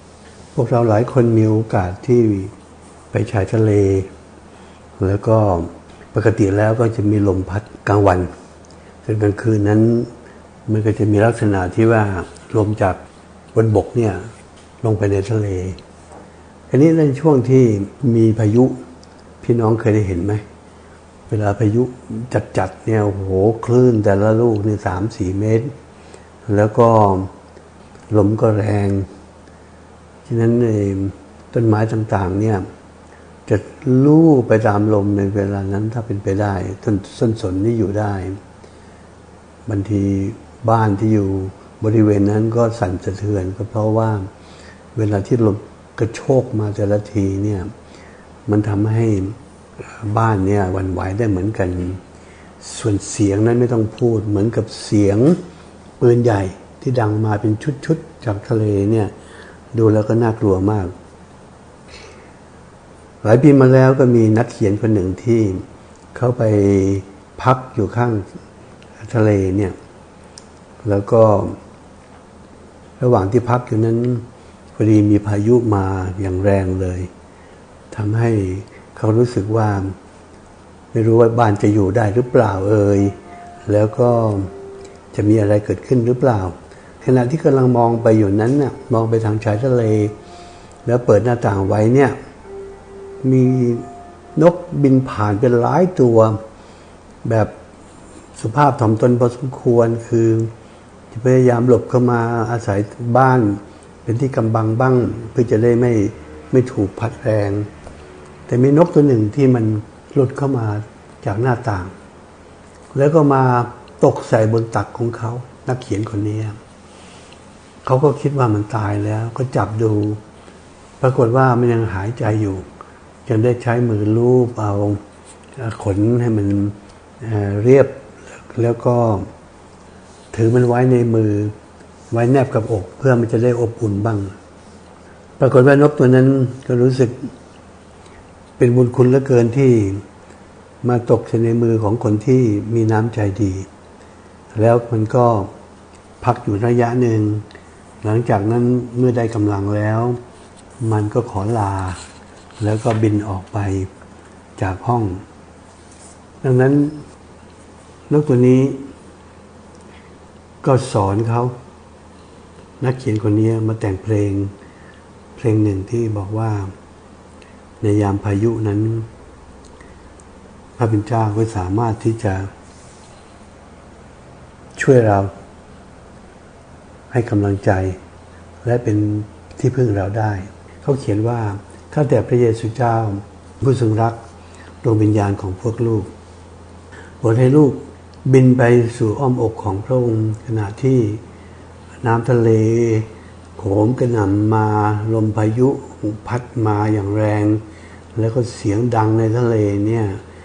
พวกเราหลายคนมีโอกาสที่ไปชายทะเล แล้วก็ปกติแล้วก็จะมีลมพัดกลางวันส่วนกลางคืนนั้นมันก็จะมีลักษณะที่ว่าลมจากบนบกเนี่ยลงไปในทะเล อันนี้ในช่วงที่มีพายุพี่น้องเคยได้เห็นไหม เวลาพายุจัดๆเนี่ยโอ้โหคลื่นแต่ละลูกนี่สามสี่เมตร แล้วก็ ลมก็แรงฉะนั้นต้นไม้ต่างๆ เนี่ย จะลู่ไปตามลมในเวลานั้นถ้าเป็นไปได้ ต้นส้นสนนี่อยู่ได้บางทีบ้านที่อยู่บริเวณนั้นก็สั่นสะเทือนก็เพราะว่าเวลาที่ลมกระโชกมาแต่ละทีเนี่ยมันทำให้บ้านเนี่ยวันไหวได้เหมือนกัน ส่วนเสียงนั้นไม่ต้องพูดเหมือนกับเสียงปืนใหญ่ ที่ดังมาเป็นชุดๆจากทะเลเนี่ย ดูแล้วก็น่ากลัวมาก หลายปีมาแล้วก็มีนักเขียนคนหนึ่งที่เขาไปพักอยู่ข้างทะเลเนี่ย แล้วก็ระหว่างที่พักอยู่นั้นพอดีมีพายุมาอย่างแรงเลยทำให้เขารู้สึกว่า ไม่รู้ว่าบ้านจะอยู่ได้หรือเปล่าเอ่ยแล้วก็จะมีอะไรเกิดขึ้นหรือเปล่า ขณะที่กำลังมองไปอยู่นั้นน่ะมองไปทางชายทะเล แล้วเปิดหน้าต่างไว้เนี่ยมีนกบินผ่านเป็นหลายตัว แบบสุภาพถ่อมตนพอสมควรคือจะพยายามหลบเข้ามาอาศัยบ้าน เป็นที่กำบังบ้าง เพื่อจะได้ไม่ไม่ถูกพัดแรง แต่มีนกตัวหนึ่งที่มันหลุดเข้ามาจากหน้าต่าง แล้วก็มาตกใส่บนตักของเขานักเขียนคนนี้ เขาก็คิดว่ามันตายแล้ว ก็จับดู ปรากฏว่ามันยังหายใจอยู่ จนได้ใช้มือลูบเอาขนให้มันเรียบแล้วก็ถือมันไว้ในมือไว้แนบกับอก เพื่อมันจะได้อบอุ่นบ้าง ปรากฏว่านกตัวนั้นก็รู้สึกเป็นบุญคุณเหลือเกินที่มาตกในมือของคนที่มีน้ำใจดี แล้วมันก็พักอยู่ระยะหนึ่ง หลังจากนั้นเมื่อได้กำลังแล้ว มันก็ขอลา แล้วก็บินออกไปจากห้อง ดังนั้นนกตัวนี้ ก็สอนเขานักเขียนคนนี้มาแต่งเพลง เพลงหนึ่งที่บอกว่า ในยามพายุนั้น พระบิณเจ้าก็สามารถที่จะช่วยเรา ให้กำลังใจ และเป็นที่พึ่งเราได้ เขาเขียนว่าข้าแต่พระเยซูเจ้า ผู้ทรงรักดวงวิญญาณของพวกลูกโปรดให้ลูกบินไปสู่อ้อมอกของพระองค์ขณะที่น้ำทะเลโขมกระหน่ำมาลมพายุพัดมาอย่างแรง แล้วก็เสียงดังในทะเลเนี่ย